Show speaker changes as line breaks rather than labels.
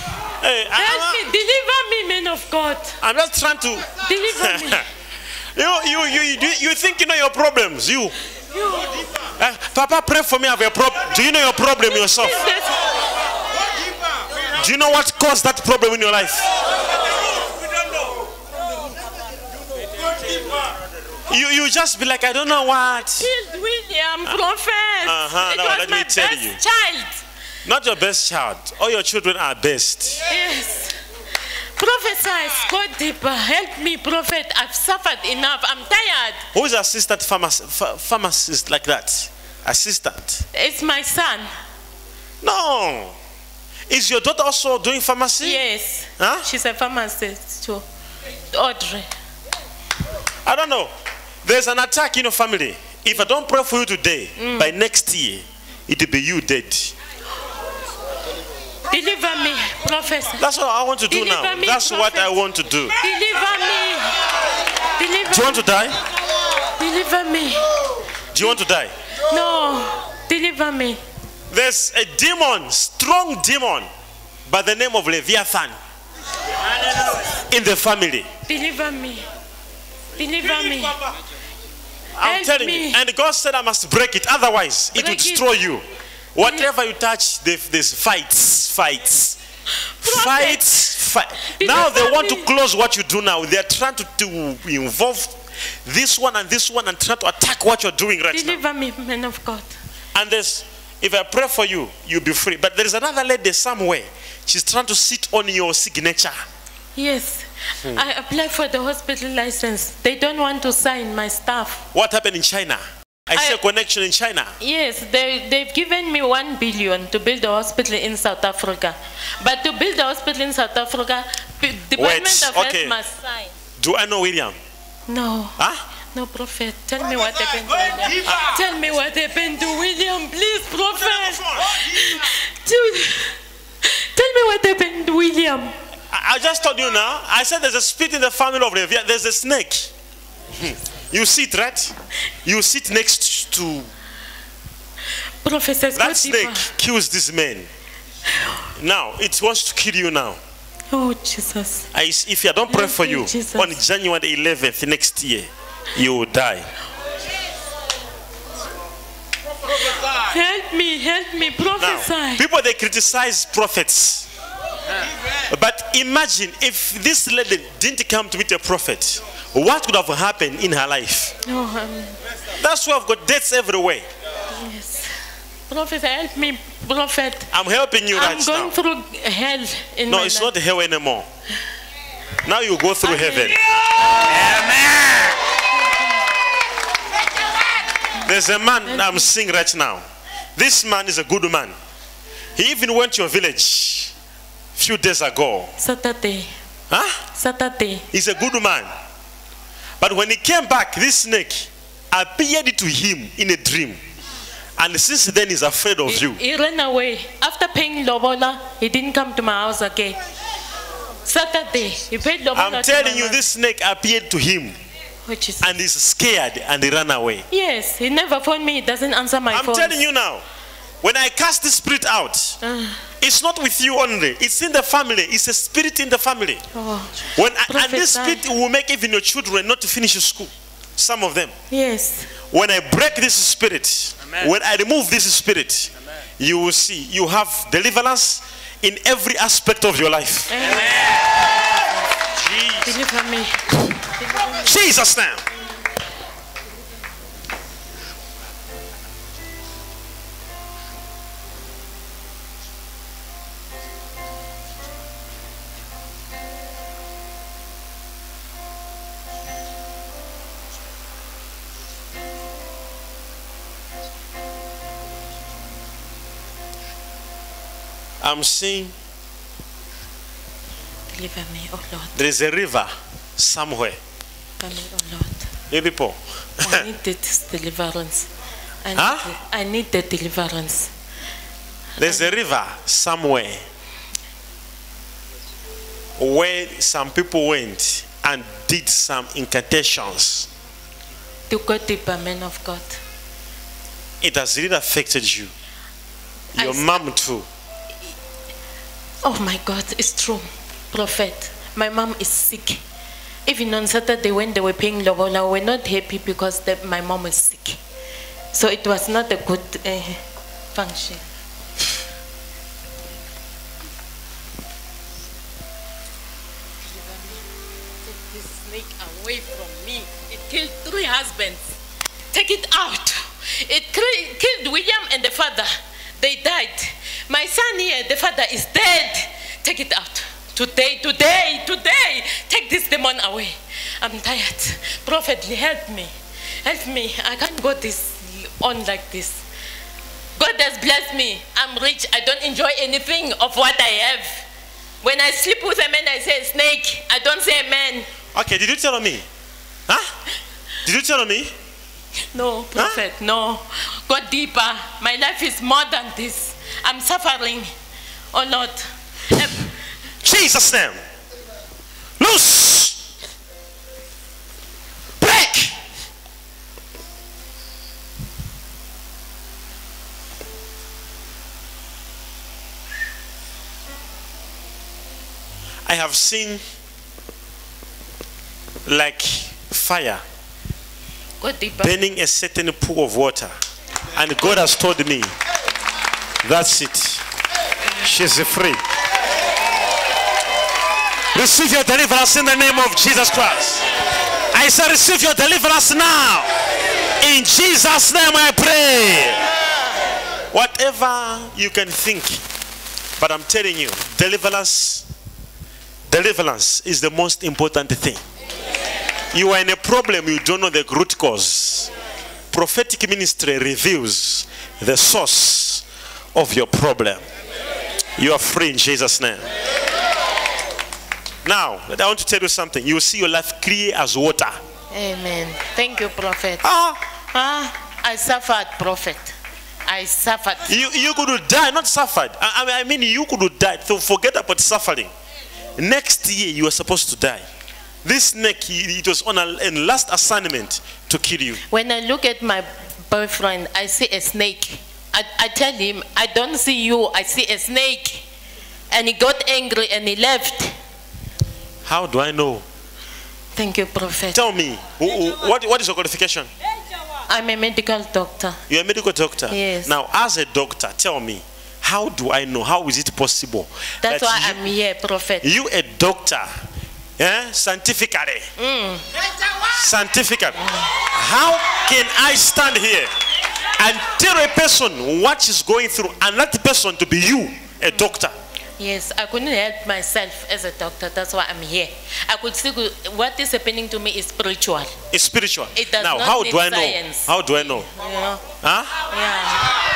Hey,
Help me. Deliver me, man of God.
I'm just trying to.
Deliver me.
you, you, you, you, do- you think you know your problems. You. Uh, Papa, pray for me. I have a problem. Do you know your problem yourself? Do you know what caused that problem in your life? You, you just be like, I don't know what.
Killed William, prophet.
Uh-huh,
It
now
was
let me
my
tell
best
you.
child.
Not your best child. All your children are best.
Yes. Prophesy, go deeper. Help me, prophet. I've suffered enough. I'm tired.
Who is assistant pharmac- ph- pharmacist like that? Assistant.
It's my son.
No. Is your daughter also doing pharmacy?
Yes.
Huh?
She's a pharmacist too. Audrey.
I don't know. There's an attack in your family. If I don't pray for you today,
Mm.
by next year, it'll be you dead.
Deliver me, prophet.
That's what I want to do
Deliver
now.
me,
That's what I
prophet.
want to do.
Deliver me. Deliver
Do you want to die?
Deliver me.
Do you want to die?
No. Deliver me.
There's a demon, strong demon, by the name of Leviathan in the family.
Deliver me. Deliver me.
I'm
Help
telling
me.
you. And God said, I must break it, otherwise, it will
Break it.
destroy you. Whatever you touch, they- there's fights, fights. Fights, fight.
Did
Now
you
they
hear
want to
me?
close what you do now. They're trying to, to involve this one and this one and trying to attack what you're doing right now.
Deliver me, man of God.
And there's, if I pray for you, you'll be free. But there's another lady somewhere. She's trying to sit on your signature.
Yes.
Hmm.
I applied for the hospital license. They don't want to sign my stuff.
What happened in China? I, see a connection in China.
Yes, they, they've given me one billion to build a hospital in South Africa. But to build a hospital in South Africa, p- Department of
okay.
Health must sign.
Do I know William?
No.
Huh?
No, Prophet. Tell me what happened to William. Tell me what happened to William, please, Prophet. Dude, tell me what happened to William.
I, I just told you now. I said there's a spirit in the family of Levi. There's a snake. Hmm. You sit right. You sit next to.
Professor,
that snake kills this man. Now it wants to kill you now.
Oh, Jesus.
I, if I don't pray for you on January 11th next year, you will die.
Help me, help me,
Now,
prophesy.
people they criticize prophets. But imagine if this lady didn't come to meet a prophet, what would have happened in her life?
No, um,
That's why I've got deaths everywhere.
yes. Prophet, help me, prophet.
I'm helping you
I'm
right
going
now.
through hell in
No,
my
it's
life.
not hell anymore. Now you go through heaven. There's a man I'm seeing right now. This man is a good man. He even went to your village a few days ago.
Saturday,
Huh?
Saturday.
He's a good man. But when he came back, this snake appeared to him in a dream. And since then, he's afraid of you.
He ran away. After paying Lobola, he didn't come to my house again. Saturday, he paid Lobola. to
I'm telling
my
you,
mom.
this snake appeared to him. And he's scared and he ran away.
Yes, he never phoned me. He doesn't answer my
I'm
phone.
telling you now, when I cast this spirit out, it's not with you only, it's in the family. It's a spirit in the family.
Oh,
When I, and this
Prophesy.
spirit will make even your children not to finish school. Some of them.
yes.
When I break this spirit,
Amen.
when I remove this spirit, you will see you have deliverance in every aspect of your life.
Deliver me.
Jesus name. I'm seeing
Deliver me, oh Lord.
there is a river somewhere.
Deliver me, oh Lord.
You people.
I need this deliverance. I need,
Huh?
the, I need the deliverance.
There's a river somewhere where some people went and did some incantations.
To go deeper, man of God.
It has really affected you. Your
I-
mom too.
Oh my God, it's true, prophet. My mom is sick. Even on Saturday when they were paying Lobola, we were not happy because the, my mom was sick. So it was not a good uh, function. Take this snake away from me. It killed three husbands. Take it out. It cre- killed William and the father. They died. My son here, the father is dead. Take it out. Today, today, today. Take this demon away. I'm tired. Prophet, help me. Help me. I can't go this on like this. God has blessed me. I'm rich. I don't enjoy anything of what I have. When I sleep with a man, I say snake. I don't say man.
Okay, did you tell on me? Huh? Did you tell on me?
No, prophet, no. Go deeper. My life is more than this. I'm suffering. Oh Lord. Help.
Jesus' name. Loose. Break. I have seen like fire
Go deeper.
burning a certain pool of water. And God has told me, that's it. She's free. Receive your deliverance in the name of Jesus Christ. I say, receive your deliverance now. In Jesus' name I pray. Whatever you can think, but I'm telling you, deliverance Deliverance is the most important thing. You are in a problem, you don't know the root cause. Prophetic ministry reveals the source of your problem. You are free in Jesus' name. Now, I want to tell you something. You will see your life clear as water.
Amen. Thank you, prophet. Ah. ah I suffered, prophet. I suffered.
You, you could die, not suffered. I, I mean- I mean, you could die. So forget about suffering. Next year, you are supposed to die. This neck, i- it was on a, a last assignment to kill you.
When I look at my boyfriend, I see a snake. I, I tell him, I don't see you, I see a snake. And he got angry and he left.
How do I know?
Thank you, Prophet.
Tell me, who, who- what, what is your qualification?
I'm a medical doctor.
You're a medical doctor.
Yes.
Now, as a doctor, tell me, how do I know? How is it possible?
That's
that
why I'm here, Prophet.
you, a doctor, eh, scientifically,
Mm.
scientifically, how can I stand here and tell a person what is going through and that person to be you, a doctor?
Yes, I couldn't help myself as a doctor. That's why I'm here. I could see good- what is happening to me is spiritual.
It's spiritual.
It does
now,
not
how
need
do I know?
science.
How do I know?
You know?
Huh?